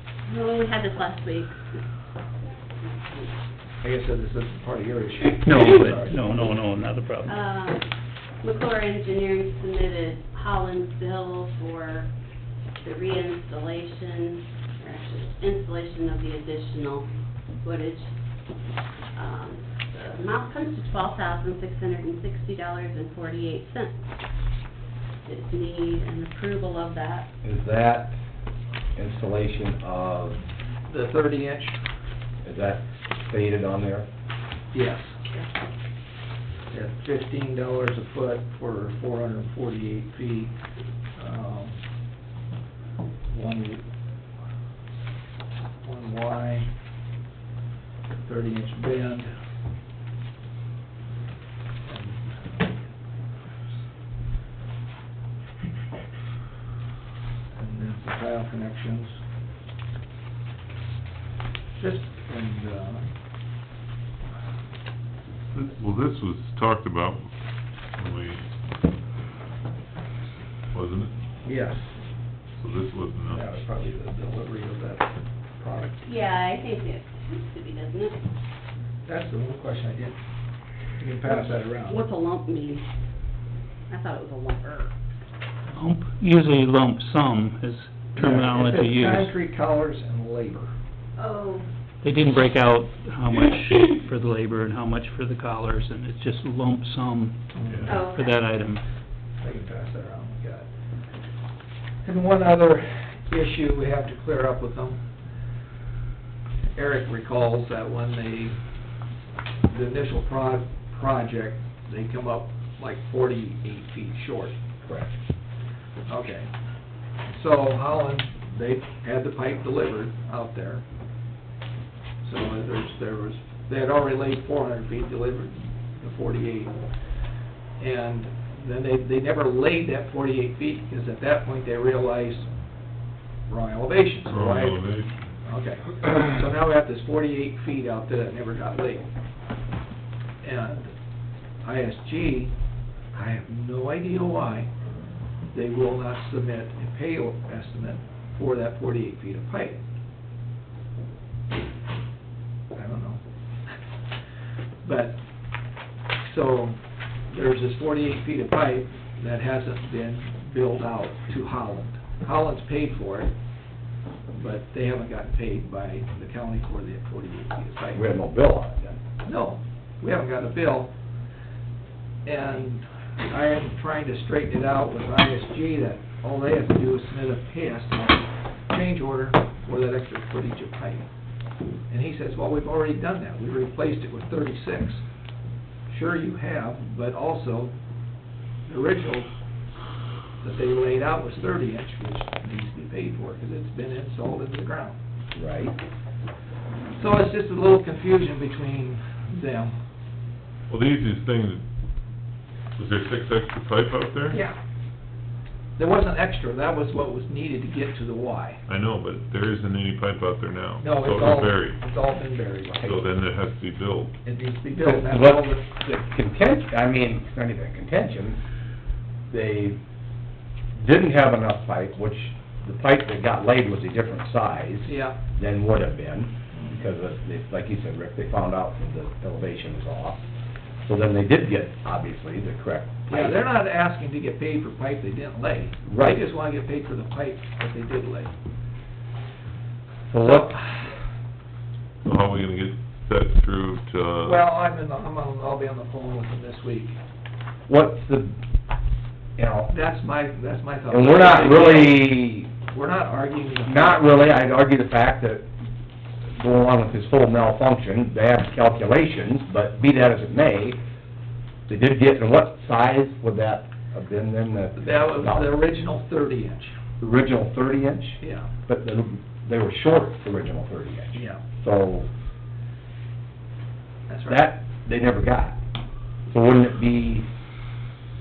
No, we had this last week. I guess this isn't part of your issue. No, Sorry. but, no, no, no, not a problem. Uh, McClure Engineering submitted Holland's bill for the reinstallation, or actually installation of the additional footage. Um, The amount comes to twelve thousand six hundred and sixty dollars and forty-eight cents. Just need an approval of that. Is that installation of, The thirty inch? is that stated on there? Yes. At fifteen dollars a foot for four hundred and forty-eight feet. Um, One, one Y, thirty inch bend. And then the tile connections. Just, and, uh, Well, this was talked about when we, wasn't it? Yes, So this wasn't that was a, probably the delivery of that product. Yeah, I think it has to be, doesn't it? That's the one question I didn't, you can pass that around. What's a lump mean? I thought it was a lumper. Lump- Usually lump sum is terminology It says used. Concrete colors and labor. Oh. They didn't break out how much for the labor and how much for the collars, and it's just lump sum Yeah. Oh, for okay. that item. I can pass that around, we got it. And one other issue we have to clear up with them. Eric recalls that when they, the initial pro- project, they come up like forty-eight feet short. Correct. Okay. So Holland, they had the pipe delivered out there. So there's, there was, they had already laid four hundred feet delivered, the forty-eight. And then they, they never laid that forty-eight feet, because at that point, they realized wrong elevation. So wrong I- elevation. Okay, so now we have this forty-eight feet out there that never got laid. And ISG, I have no idea why, they will not submit a pay estimate for that forty-eight feet of pipe. I don't know. But, so, there's this forty-eight feet of pipe that hasn't been built out to Holland. Holland's paid for it, but they haven't gotten paid by the county for the forty-eight feet of pipe. We have no bill on it then. No, we haven't got a bill. And I am trying to straighten it out with ISG that all they have to do is submit a pay estimate, change order for that extra footage of pipe. And he says, well, we've already done that, we replaced it with thirty-six. Sure you have, but also, the original that they laid out was thirty inch, which needs to be paid for, because it's been installed into the ground. Right. So it's just a little confusion between them. Well, the easiest thing, was there six extra pipe out there? Yeah. There wasn't extra, that was what was needed to get to the Y. I know, but there isn't any pipe out there now. No, it's So all, buried. it's all been buried. So then it has to be built. It needs to be built, that's all But the, the contention, I mean, it's not even a contention, they didn't have enough pipe, which the pipe that got laid was a different size yeah. than would have been, because of, they- like you said, Rick, they found out that the elevation was off. So then they did get, obviously, the correct pipe. Yeah, they're not asking to get paid for pipe they didn't lay. Right. They just wanna get paid for the pipe that they did lay. So what, So how are we gonna get that through to? uh, Well, I'm in the, I'm on, I'll be on the phone with them this week. what's the, you know, That's my, that's my thought. and we're not really We're not arguing. the- Not really, I'd argue the fact that, go along with this whole malfunction, bad calculations, but be that as it may, they did get, and what size would that have been then, the? That was the original thirty inch, the Original thirty inch, yeah, but they, they were short the original thirty inch. yeah, So, that's right. that, they never got. So wouldn't it be